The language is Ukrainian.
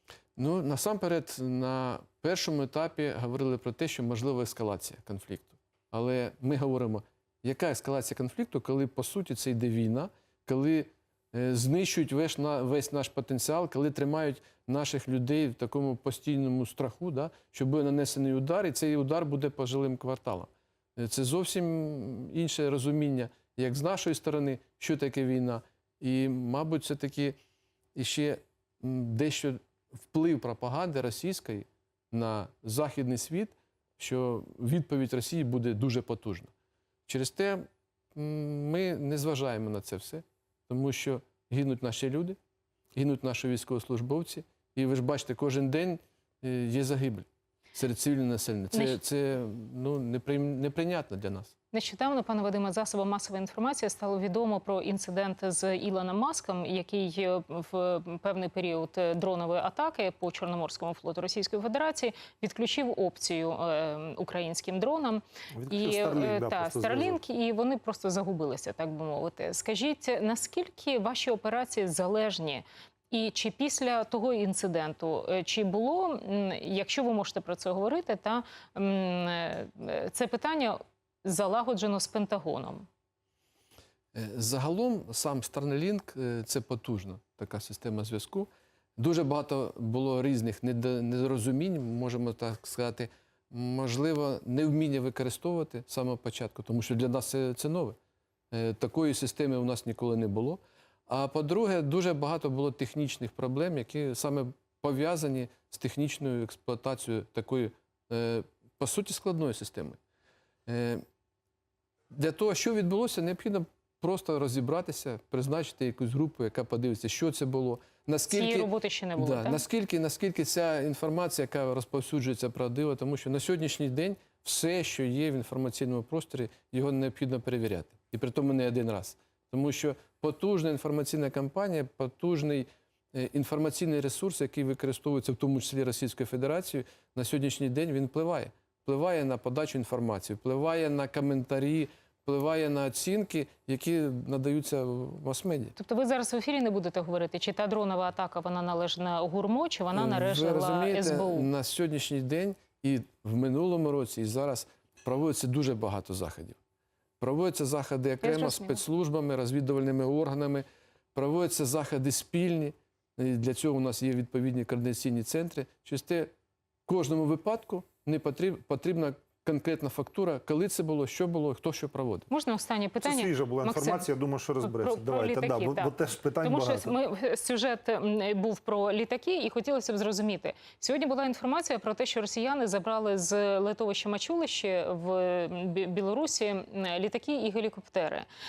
Ну, насамперед, на першому етапі говорили про те, що можлива ескалація конфлікту. Але ми говоримо, яка ескалація конфлікту, коли по суті це йде війна, коли е, знищують весь, на, весь наш потенціал, коли тримають наших людей в такому постійному страху, да, що буде нанесений удар, і цей удар буде по жилим кварталам. Е, Це зовсім інше розуміння, як з нашої сторони, що таке війна. І, мабуть, це таки іще м, дещо вплив пропаганди російської на західний світ, що відповідь Росії буде дуже потужна. Через те ми не зважаємо на це все, тому що гинуть наші люди, гинуть наші військовослужбовці, і ви ж бачите, кожен день е, є загибель серед цивільного населення. Це, Нещ- це ну, неприйнятно для нас. Нещодавно, пане Вадиме, засобам масової інформації стало відомо про інцидент з Ілоном Маском, який е, в певний період е, дронової атаки по Чорноморському флоту Російської Федерації відключив опцію е, українським дронам. Відключив І Starlink, е, да, та. Starlink, і вони просто загубилися, так би мовити. Скажіть, наскільки ваші операції залежні? І чи після того інциденту, е, чи було, якщо ви можете про це говорити, та е, це питання залагоджено з Пентагоном? Е, Загалом сам Starlink це потужна така система зв'язку. Дуже багато було різних недо- недорозумінь, можемо так сказати, можливо, невміння використовувати з самого початку, тому що для нас це, це нове. Такої системи у нас ніколи не було. А по-друге, дуже багато було технічних проблем, які саме пов'язані з технічною експлуатацією такої, е, по суті, складної системи. Е, Для того, що відбулося, необхідно просто розібратися, призначити якусь групу, яка подивиться, що це було, наскільки Цієї роботи ще не було. Да, так? наскільки, наскільки ця інформація, яка розповсюджується, правдива, тому що на сьогоднішній день все, що є в інформаційному просторі, його необхідно перевіряти. І при тому не один раз. Тому що потужна інформаційна кампанія, потужний е, інформаційний ресурс, який використовується в тому числі Російською Федерацією, на сьогоднішній день він впливає. Впливає на подачу інформації, впливає на коментарі, впливає на оцінки, які надаються в мас-медіа. Тобто ви зараз в ефірі не будете говорити, чи та дронова атака вона належна гурмо, чи вона розумієте, СБУ? на сьогоднішній день і в минулому році, і зараз проводиться дуже багато заходів. Проводяться заходи окремо спецслужбами, розвідувальними органами, проводяться заходи спільні. І для цього у нас є відповідні координаційні центри. Через те, в кожному випадку не потрібна конкретна фактура, коли це було, що було, хто що проводив. Можна останнє Це питання? свіжа була Максим, інформація, я думаю, що розбереться. про- про Давайте, літаки, да, бо, так. бо теж питань Тому багато. що ми сюжет був про літаки, і хотілося б зрозуміти. Сьогодні була інформація про те, що росіяни забрали з литовища Мачулище в Білорусі літаки і гелікоптери.